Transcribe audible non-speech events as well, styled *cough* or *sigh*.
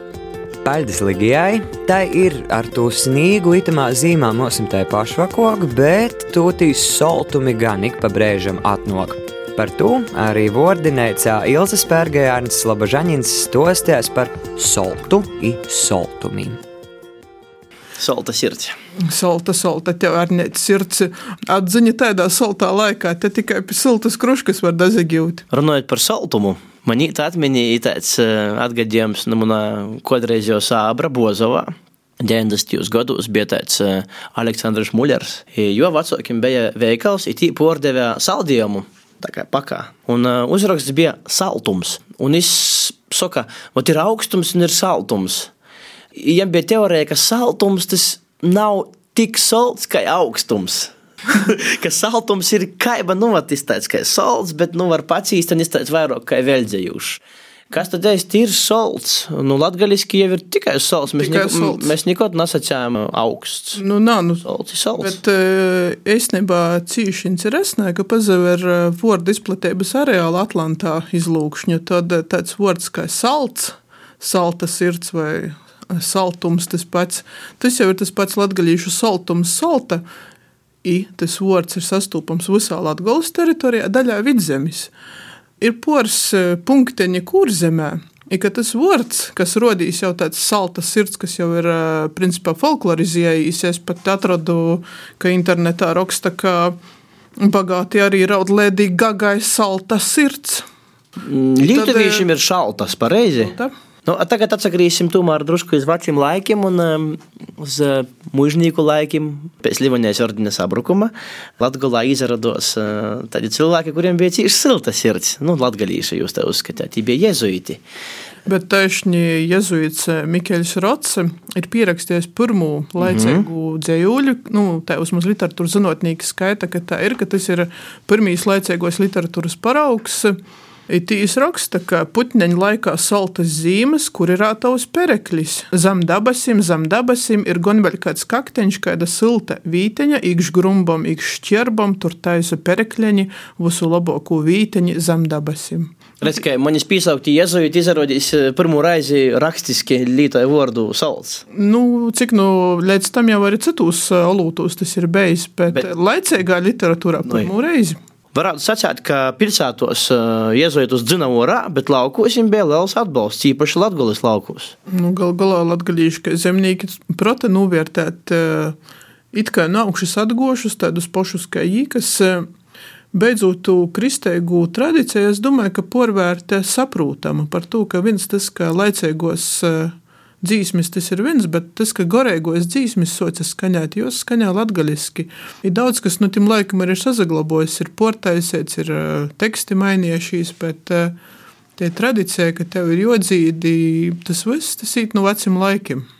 Paldies Ligijai. Tā ir ar to sniegu itamā zīmā mosim tai pašvakogu, bet tūtīs soltumi gan ik pa brēžam atnok. Par to arī vordinēcā Ilza Spērgējārns Slabažaņins stostēs par soltu i soltumiem. Solta sirds. Salta, salta, tev arī nē, sirds atziņa tādā saltā laikā, te tikai pie siltas kruškas var dazagūt. Runājot par saltumu, man īta atmiņā tāds atgadījums no manā kādreiz jau sābra Bozovā. 90. gados bija tāds Aleksandrs Muļers. Jo vecākiem bija veikals, it īpaši pārdevē saldējumu. Tā kā pakā. Un uzraksts bija saltums. Un viņš saka, ka ir augstums un ir saltums. Viņam bija teorija, ka saltums tas nav tik salds kā augstums. *laughs* ka saltums ir kaiba, nu, tāds kā salds, bet, nu, var pats īstenībā tāds vairāk kā veļdzējuši. Kas tad ir salds? Nu, Latvijasiski jau ir tikai salds. Mēs, Tikai neko, salds. mēs nekad nesacījām augsts. Nu, nā, nu, Salds ir salds. Bet eh, īstenībā cīņš interesē, ka pazaver eh, vārdu izplatības areāla Atlantā izlūkšņa. Tad eh, tāds vārds kā salds, salta sirds vai eh, saltums tas pats. Tas jau ir tas pats latgalīšu saltums, salta. I tas vārds ir sastopams visā Latvijas teritorijā, daļā vidzemes. Ir pors eh, punkteņi kurzemē, ir tas vārds, kas radīs jau tāds salta sirds, kas jau ir eh, principā folklorizējis. Es pat atradu, ka internetā raksta, ka bagāti arī raud lēdīgi gagai salta sirds. Lietuviešiem ir šaltas, pareizi. Tā. Nu, a tagad atsagriezīsim tomēr drusku uz veciem laikiem un um, uz uh, mužnieku laikiem. Pēc Livonijas ordinas sabrukuma Latgolā izrados uh, tādi cilvēki, kuriem bija cīši silta sirds. Nu, latgalīši jūs te uzskatāt, tie bija jezuiti. Bet taisni jezuīts Mikls Rots ir pierakstījis pirmo laicīgu mm -hmm. dzējuļu. Nu, tā vismaz literatūras zinātnieki skaita, ka tā ir, ka tas ir pirmīs laicīgos literatūras paraugs. Itīs raksta, ka putneņa laikā saltas zīmes, kur ir ātaus pereklis. Zem dabasim, zem dabasim ir gan vēl kāds kakteņš, kāda silta vīteņa, ikš grumbam, ikš šķerbam, tur taisa perekļeņi, visu labāko vīteņi zem dabasim. Redz, ka manis piesaukti jezuiti izrādījis uh, pirmo reizi rakstiski lietoja vārdu salds. Nu, cik nu, līdz tam jau arī citos olūtos tas ir bijis, bet, Bet- bet laicīgā literatūrā Nu, pirmo reizi. Varētu sacīt, ka pilsētos uh, jezuitus dzina orā, bet laukos viņiem bija liels atbalsts, īpaši Latgolas laukos. Nu, Galu galā ka zemnieki prota novērtēt eh, it kā no augšas atgošus, tādus pašus kā jī, kas eh, beidzot tu kristēgu tradīciju, es domāju, ka porvērtē saprūtama par to, ka viens tas, ka laicīgos eh, dzīsmis tas ir viens, bet tas, ka gorēgos dzīsmis socis skaņāt, jos skaņā latgaliski. Ir daudz, kas no tiem laikam arī ir sazaglabojis, ir portaisēts, ir eh, teksti mainījušies, bet eh, tie tradīcija, ka tev ir jodzīdi, tas viss, tas ir no veciem laikiem.